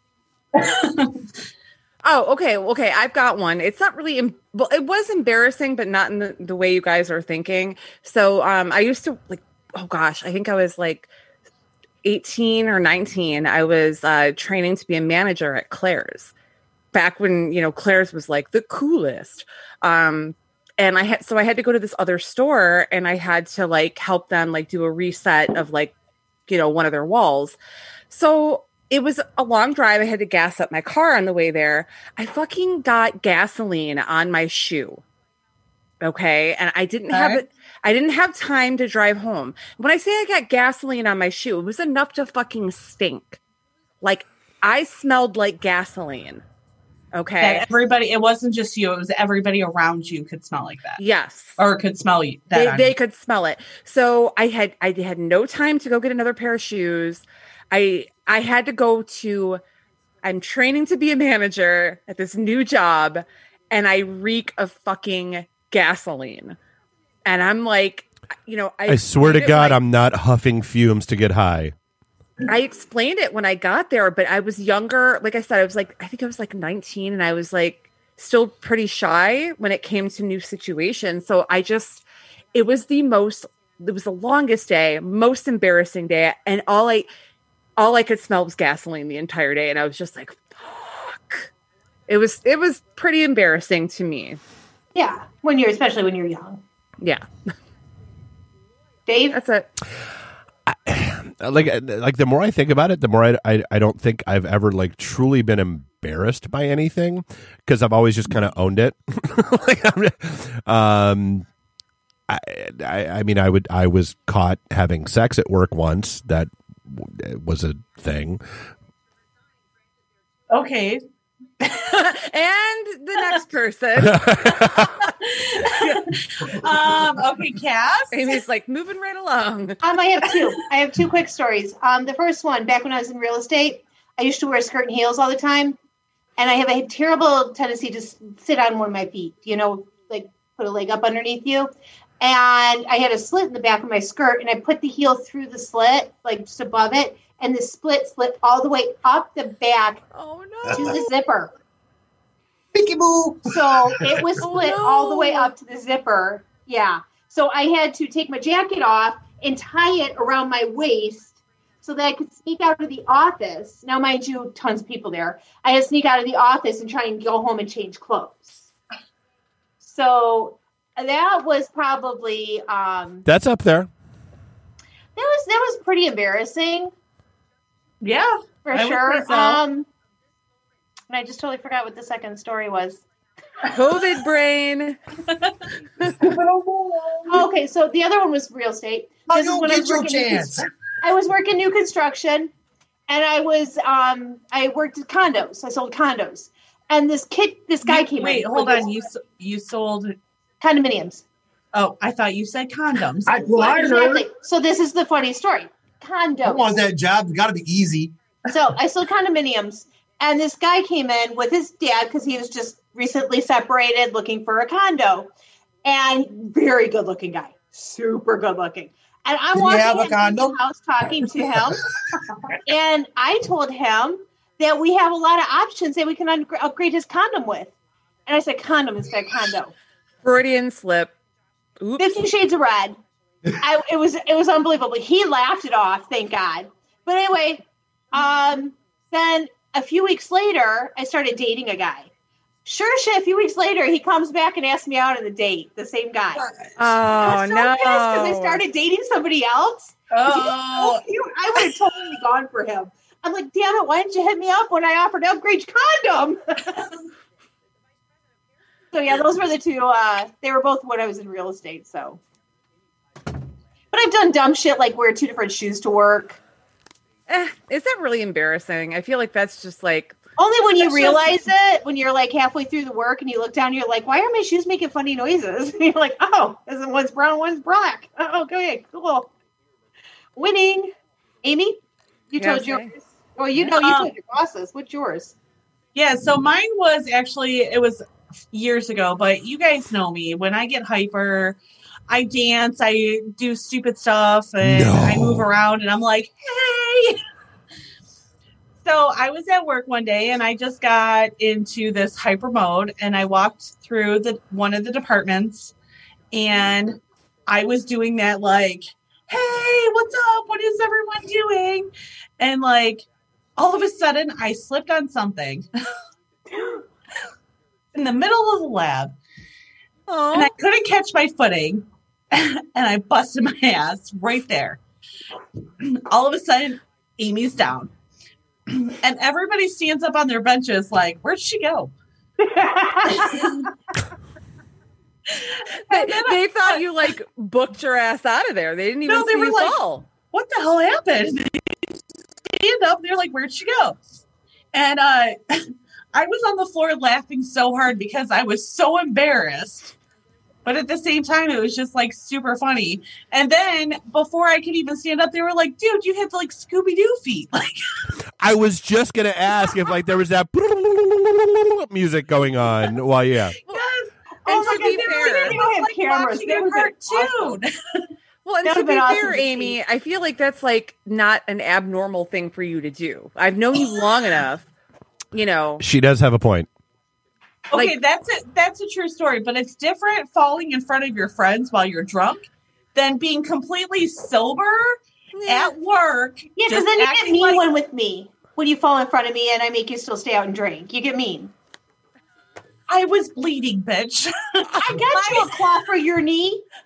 Oh, okay. Okay. I've got one. It's not really, em- well, it was embarrassing, but not in the, the way you guys are thinking. So um, I used to, like, oh gosh, I think I was like 18 or 19. I was uh, training to be a manager at Claire's back when, you know, Claire's was like the coolest. Um, and I had, so I had to go to this other store and I had to like help them like do a reset of like, you know, one of their walls. So it was a long drive. I had to gas up my car on the way there. I fucking got gasoline on my shoe. Okay. And I didn't have Okay. it. I didn't have time to drive home. When I say I got gasoline on my shoe, it was enough to fucking stink. Like I smelled like gasoline. Okay. That everybody, it wasn't just you, it was everybody around you could smell like that yes. or could smell you. That they, on they you. could smell it so i had i had no time to go get another pair of shoes i i had to go to i'm training to be a manager at this new job and i reek of fucking gasoline and i'm like you know i, I swear to explained it God, when I'm not huffing fumes to get high. I, I explained it when i got there but i was younger like i said i was like i think i was like 19 and i was like still pretty shy when it came to new situations so i just it was the most it was the longest day most embarrassing day and all i all i could smell was gasoline the entire day and i was just like fuck it was it was pretty embarrassing to me Yeah, when you're especially when you're young, yeah Dave. that's it Uh, Like, uh, like the more I think about it, the more I, I, I don't think I've ever like truly been embarrassed by anything because I've always just kind of owned it. like, I'm, um, I, I, I mean, I would, I was caught having sex at work once. That w- was a thing. okay. and the next person Um, okay, Cass. amy's like moving right along Um, I have two. I have two quick stories. Um, the first one, back when I was in real estate, I used to wear a skirt and heels all the time, and I have a terrible tendency to s- sit on one of my feet. You know, like put a leg up underneath you. And I had a slit in the back of my skirt, and I put the heel through the slit, like just above it, and the split slit all the way up the back oh to no the zipper. Picky boo. So it was split no. all the way up to the zipper. Yeah. So I had to take my jacket off and tie it around my waist so that I could sneak out of the office. Now, mind you, tons of people there. I had to sneak out of the office and try and go home and change clothes. So that was probably um, That's up there. that was that was pretty embarrassing Yeah. for I would sure. say so. Um, and I just totally forgot what the second story was. covid brain Oh, Okay, so the other one was real estate. How Oh, This is you when I get was your working in chance? I was working new construction and I was um I worked at condos. I sold condos. And this kid this guy You- came Wait, in. hold with on. You s- you sold. condominiums. Oh, I thought you said condoms. I, well, I heard. Exactly. So this is the funny story. I want Condos. that job. It's got to be easy. So I sold condominiums and this guy came in with his dad because he was just recently separated looking for a condo. And very good looking guy. Super good looking. And I'm Did he walking have a into the condom? house talking to him. and I told him that we have a lot of options that we can un- upgrade his condom with. And I said condom instead of condo. Freudian slip. Oops. Fifty Shades of Red. I, it was it was unbelievable. He laughed it off, thank God. But anyway, um, then a few weeks later, I started dating a guy. Sure shit, a few weeks later, he comes back and asks me out on the date. The same guy. I Oh was so no! because I started dating somebody else. Oh, You- I would have totally gone for him. I'm like, damn it, why didn't you hit me up when I offered to upgrade your condom? so yeah, those were the two. Uh, they were both when I was in real estate. So, but I've done dumb shit like wear two different shoes to work. Eh, is that really embarrassing? I feel like that's just like Only when you That's just- realize it, when you're like halfway through the work and you look down, and you're like, why are my shoes making funny noises? And you're like, oh, this is- one's brown, one's black. Oh, okay, cool. Winning. Amy, you Yeah, told okay. yours. Well, you know, you Um, told your bosses. What's yours? yeah. So mine was actually it was years ago, but you guys know me. When I get hyper, I dance, I do stupid stuff, and No. I move around, and I'm like, hey. So I was at work one day, and I just got into this hyper mode, and I walked through the one of the departments, and I was doing that like, hey, what's up? What is everyone doing? And like, all of a sudden, I slipped on something in the middle of the lab and Oh, I couldn't catch my footing, and I busted my ass right there. All of a sudden, Amy's down, and everybody stands up on their benches, like, "Where'd she go?" Oh they, they thought you like booked your ass out of there. They didn't even No, they see were you like- fall. What the hell happened? They stand up, they're like, "Where'd she go?" And uh, I was on the floor laughing so hard because I was so embarrassed. But at the same time, it was just like super funny. And then before I could even stand up, they were like, dude, you had like Scooby Doo feet. Like, I was just gonna ask if like there was that music going on while yeah. yes, And my to be God, they fair- were Oh They have like cameras. watching They a would've been cartoon. Well, and That to would've been be awesome fair, to see. Amy, I feel like that's like not an abnormal thing for you to do. I've known you long enough, you know. She does have a point. Okay, Like- that's it. That's a true story, but it's different falling in front of your friends while you're drunk than being completely sober Yeah. at work. Yeah, because just then you get acting mean like- one with me when you fall in front of me and I make you still stay out and drink. You get mean. I was bleeding, bitch. I got you a claw for your knee.